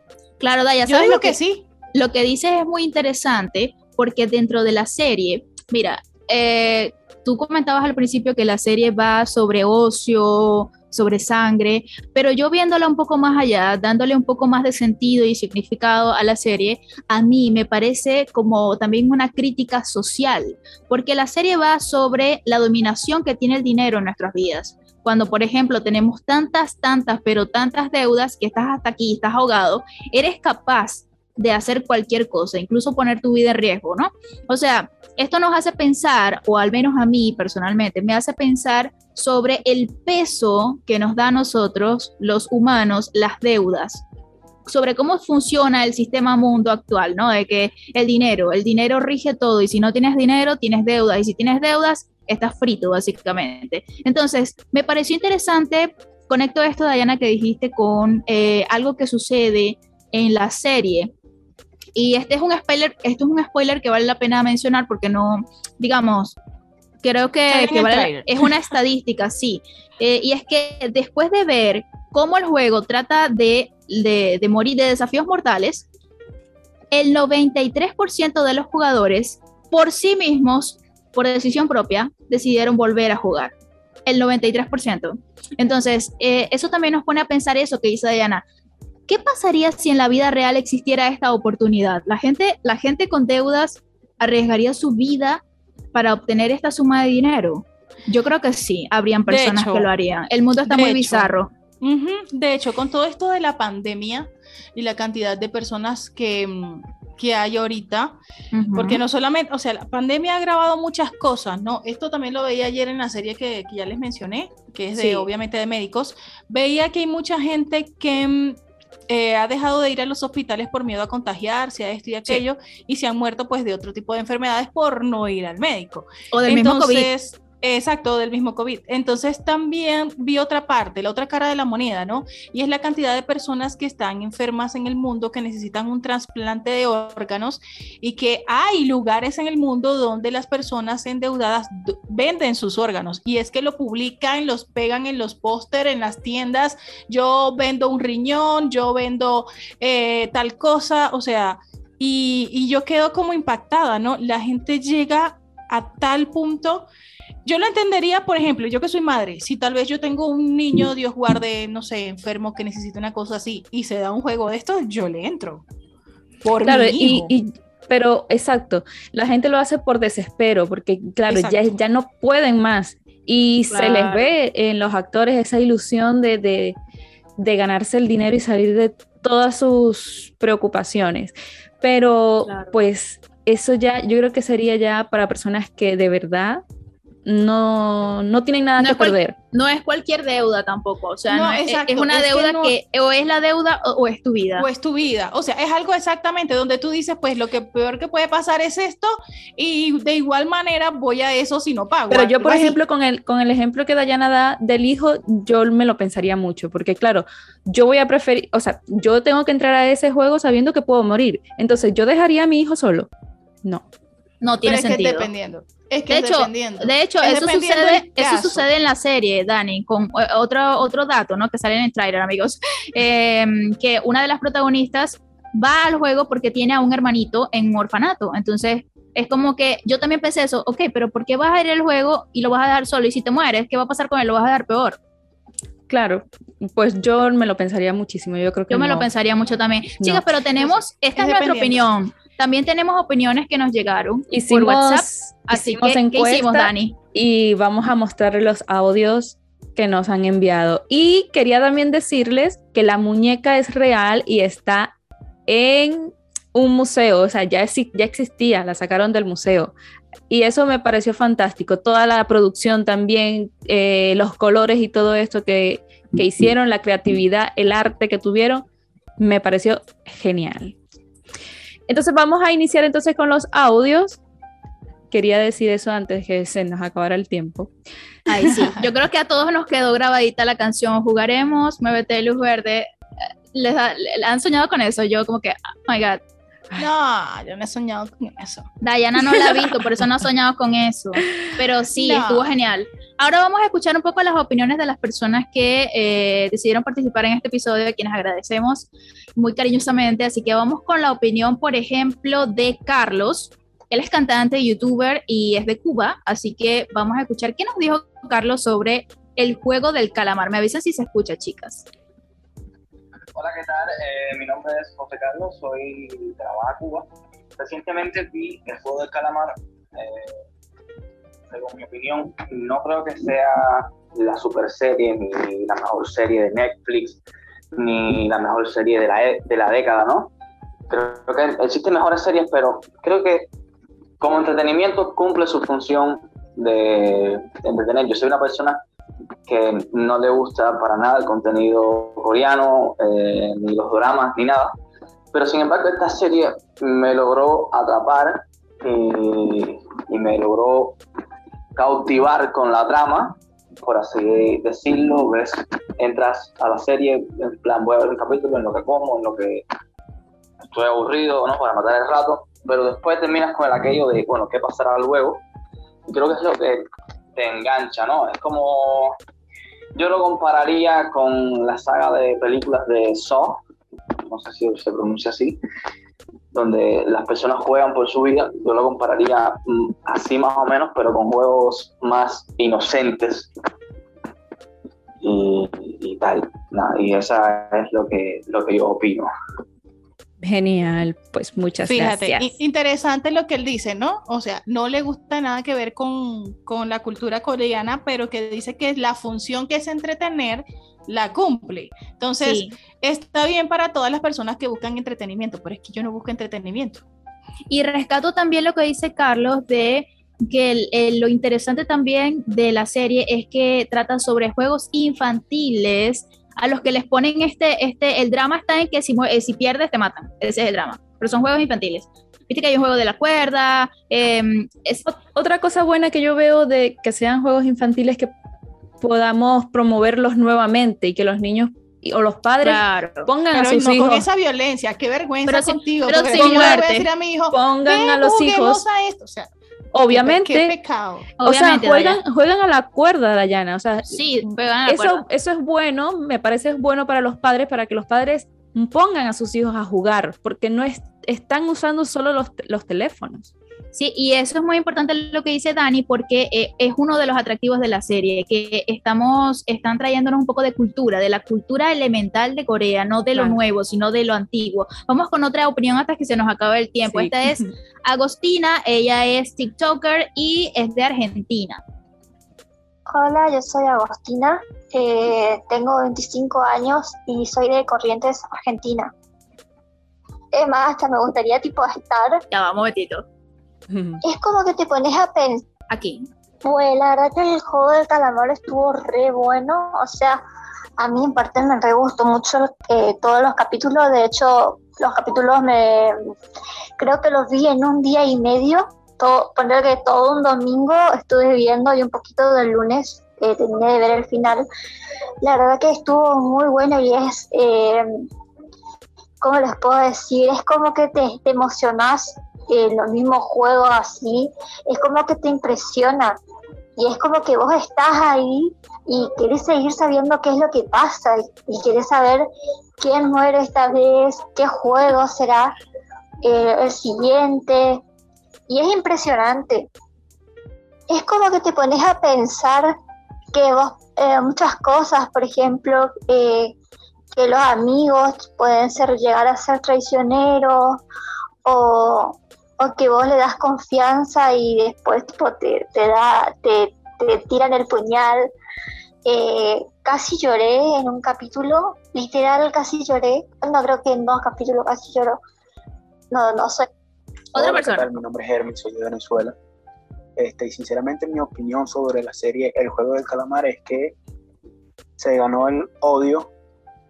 Claro, Daya, ¿sabes lo que, que sí? Lo que dices es muy interesante porque dentro de la serie, mira, eh, tú comentabas al principio que la serie va sobre ocio, sobre sangre, pero yo viéndola un poco más allá, dándole un poco más de sentido y significado a la serie, a mí me parece como también una crítica social, porque la serie va sobre la dominación que tiene el dinero en nuestras vidas. Cuando, por ejemplo, tenemos tantas, tantas, pero tantas deudas que estás hasta aquí, estás ahogado, eres capaz de hacer cualquier cosa, incluso poner tu vida en riesgo, ¿no? O sea, esto nos hace pensar, o al menos a mí personalmente, me hace pensar sobre el peso que nos da a nosotros, los humanos, las deudas, sobre cómo funciona el sistema mundo actual, ¿no? De que el dinero, el dinero rige todo y si no tienes dinero, tienes deudas y si tienes deudas, estás frito básicamente. Entonces, me pareció interesante, conecto esto, Diana, que dijiste con eh, algo que sucede en la serie y este es un spoiler, esto es un spoiler que vale la pena mencionar porque no, digamos, creo que, es una estadística, sí. Eh, y es que después de ver cómo el juego trata de, de, morir de desafíos mortales, el 93% de los jugadores por sí mismos, por decisión propia, decidieron volver a jugar. El 93%. Entonces, eh, eso también nos pone a pensar eso que dice Diana. ¿Qué pasaría si en la vida real existiera esta oportunidad? La gente, la gente con deudas arriesgaría su vida para obtener esta suma de dinero. Yo creo que sí, habrían personas que lo harían. El mundo está muy bizarro. De hecho, con todo esto de la pandemia y la cantidad de personas que, mm, que hay ahorita, porque no solamente, o sea, la pandemia ha grabado muchas cosas, ¿no? Esto también lo veía ayer en la serie que, que ya les mencioné, que es de, obviamente, de médicos. Veía que hay mucha gente que mm, eh, ha dejado de ir a los hospitales por miedo a contagiarse, a esto y aquello, y se han muerto pues de otro tipo de enfermedades por no ir al médico. O del mismo COVID Exacto, del mismo COVID. Entonces también vi otra parte, la otra cara de la moneda, ¿no? Y es la cantidad de personas que están enfermas en el mundo, que necesitan un trasplante de órganos y que hay lugares en el mundo donde las personas endeudadas venden sus órganos. Y es que lo publican, los pegan en los póster, en las tiendas. Yo vendo un riñón, yo vendo eh, tal cosa, o sea, y, y yo quedo como impactada, ¿no? La gente llega a tal punto yo lo entendería, por ejemplo, yo que soy madre, si tal vez yo tengo un niño, Dios guarde, no sé, enfermo que necesita una cosa así y se da un juego de esto, yo le entro. Por claro, Y, pero exacto, la gente lo hace por desespero, porque claro, ya, ya no pueden más y se les ve en los actores esa ilusión de, de, de, ganarse el dinero y salir de todas sus preocupaciones. Pero pues eso ya, yo creo que sería ya para personas que de verdad no, no tienen nada No que perder. No es cualquier deuda tampoco, o sea, No, no es, exacto, es una es que deuda no- que, o es la deuda o, o es tu vida. o es tu vida. O sea, es algo exactamente donde tú dices, pues lo que peor que puede pasar es esto y de igual manera voy a eso si no pago. Pero yo, por así. ejemplo, con el, con el ejemplo que Dayana da del hijo, yo me lo pensaría mucho, porque claro, yo voy a preferir, o sea, yo tengo que entrar a ese juego sabiendo que puedo morir. Entonces, ¿yo dejaría a mi hijo solo? No. no Pero tiene es que sentido. es dependiendo. Es que De es hecho, dependiendo. De hecho, Es eso sucede, eso sucede en la serie, Dani, con eh, otro, otro dato, ¿no? Que sale en el trailer, amigos. Eh, que una de las protagonistas va al juego porque tiene a un hermanito en un orfanato. Entonces, es como que yo también pensé eso, ok, pero ¿por qué vas a ir al juego y lo vas a dejar solo? Y si te mueres, ¿qué va a pasar con él? Lo vas a dejar peor. Claro, pues yo me lo pensaría muchísimo. Yo creo que Yo me lo pensaría mucho también. No. Chicas, pero tenemos, esta es, es nuestra opinión. También tenemos opiniones que nos llegaron por WhatsApp. Así que, ¿qué hicimos, Dani? y vamos a mostrarles los audios que nos han enviado. Y quería también decirles que la muñeca es real y está en un museo, o sea, ya existía, la sacaron del museo. Y eso me pareció fantástico. Toda la producción también, eh, los colores y todo esto que, que hicieron, la creatividad, el arte que tuvieron, me pareció genial. Entonces vamos a iniciar entonces con los audios. Quería decir eso antes que se nos acabara el tiempo. Ay, sí. Yo creo que a todos nos quedó grabadita la canción Jugaremos, Muévete Luz Verde. Les, da- le- han soñado con eso. Yo, como que, oh my God. No, yo no he soñado con eso. Diana no la ha visto, por eso no ha soñado con eso. Pero sí, No. estuvo genial. Ahora vamos a escuchar un poco las opiniones de las personas que eh, decidieron participar en este episodio, a quienes agradecemos muy cariñosamente. Así que vamos con la opinión, por ejemplo, de Carlos. Él es cantante, youtuber y es de Cuba. Así que vamos a escuchar qué nos dijo Carlos sobre el juego del calamar. Me avisan si se escucha, chicas. Hola, ¿qué tal? Eh, mi nombre es José Carlos, soy de La Baja, Cuba. Recientemente vi el juego del calamar. eh, según mi opinión, no creo que sea la super serie, ni la mejor serie de Netflix, ni la mejor serie de la, e- de la década, ¿no? Creo que existen mejores series, pero creo que como entretenimiento cumple su función de entretener. Yo soy una persona que no le gusta para nada el contenido coreano, eh, ni los dramas, ni nada. Pero sin embargo, esta serie me logró atrapar y, y me logró cautivar con la trama, por así decirlo. Ves, entras a la serie, en plan, voy a ver un capítulo en lo que como, en lo que estoy aburrido, ¿no? Para matar el rato. Pero después terminas con el aquello de, bueno, ¿qué pasará luego? Y creo que es lo que te engancha, ¿no? Es como yo lo compararía con la saga de películas de Saw, no sé si se pronuncia así, donde las personas juegan por su vida. Yo lo compararía mm, así más o menos, pero con juegos más inocentes y, tal. Y esa es lo que, lo que yo opino. Genial, pues muchas Fíjate, gracias. i- interesante lo que él dice, ¿no? O sea, no le gusta nada que ver con, con la cultura coreana, pero que dice que la función que es entretener la cumple. Entonces, Sí. está bien para todas las personas que buscan entretenimiento, pero es que yo no busco entretenimiento. Y rescato también lo que dice Carlos de que el- el- lo interesante también de la serie es que trata sobre juegos infantiles a los que les ponen este, este, el drama está en que si, mue- eh, si pierdes te matan, ese es el drama, pero son juegos infantiles. Viste que hay un juego de la cuerda, em, es- Ot- Otra cosa buena que yo veo de que sean juegos infantiles que podamos promoverlos nuevamente y que los niños o los padres claro. pongan a Pero sus no hijos, con esa violencia, qué vergüenza Pero contigo. pero porque sin yo le voy a muerte. decir a mi hijo, pongan "Ven, a los hijos, a esto. O sea, obviamente, qué pecado. o sea, juegan, juegan a la cuerda, Dayana, o sea, Sí, pegan a la eso, cuerda. eso es bueno, me parece bueno para los padres, para que los padres pongan a sus hijos a jugar, porque no es- están usando solo los, los teléfonos. Sí, y eso es muy importante lo que dice Dani, porque eh, es uno de los atractivos de la serie, que estamos, están trayéndonos un poco de cultura, de la cultura elemental de Corea, no de lo Claro. nuevo, sino de lo antiguo. Vamos con otra opinión hasta que se nos acabe el tiempo. Sí. Esta es Agostina, ella es TikToker y es de Argentina. Hola, yo soy Agostina, eh, tengo 25 años y soy de Corrientes, Argentina. Es más, hasta me gustaría tipo estar. Ya vamos, Es como que te pones a pensar Aquí. Pues la verdad que el juego del calamar estuvo re bueno, o sea, a mí en parte me re gustó mucho eh, todos los capítulos, de hecho los capítulos me creo que los vi en un día y medio, todo, poner que todo un domingo estuve viendo y un poquito del lunes eh, terminé de ver el final. La verdad que estuvo muy bueno y es, eh, ¿cómo les puedo decir? Es como que te, te emocionas en los mismos juegos así, es como que te impresiona y es como que vos estás ahí y querés seguir sabiendo qué es lo que pasa y, querés saber quién muere esta vez, qué juego será eh, el siguiente. Y es impresionante. Es como que te pones a pensar que vos, eh, muchas cosas, por ejemplo, eh, que los amigos pueden ser, llegar a ser traicioneros o, o que vos le das confianza y después te, te, da, te, te tiran el puñal. Eh, casi lloré en un capítulo, literal casi lloré. No creo que en dos capítulos casi lloro. No, no soy. Otra persona. Mi nombre es Hermes, soy de Venezuela. Este, y sinceramente mi opinión sobre la serie El juego del calamar es que se ganó el odio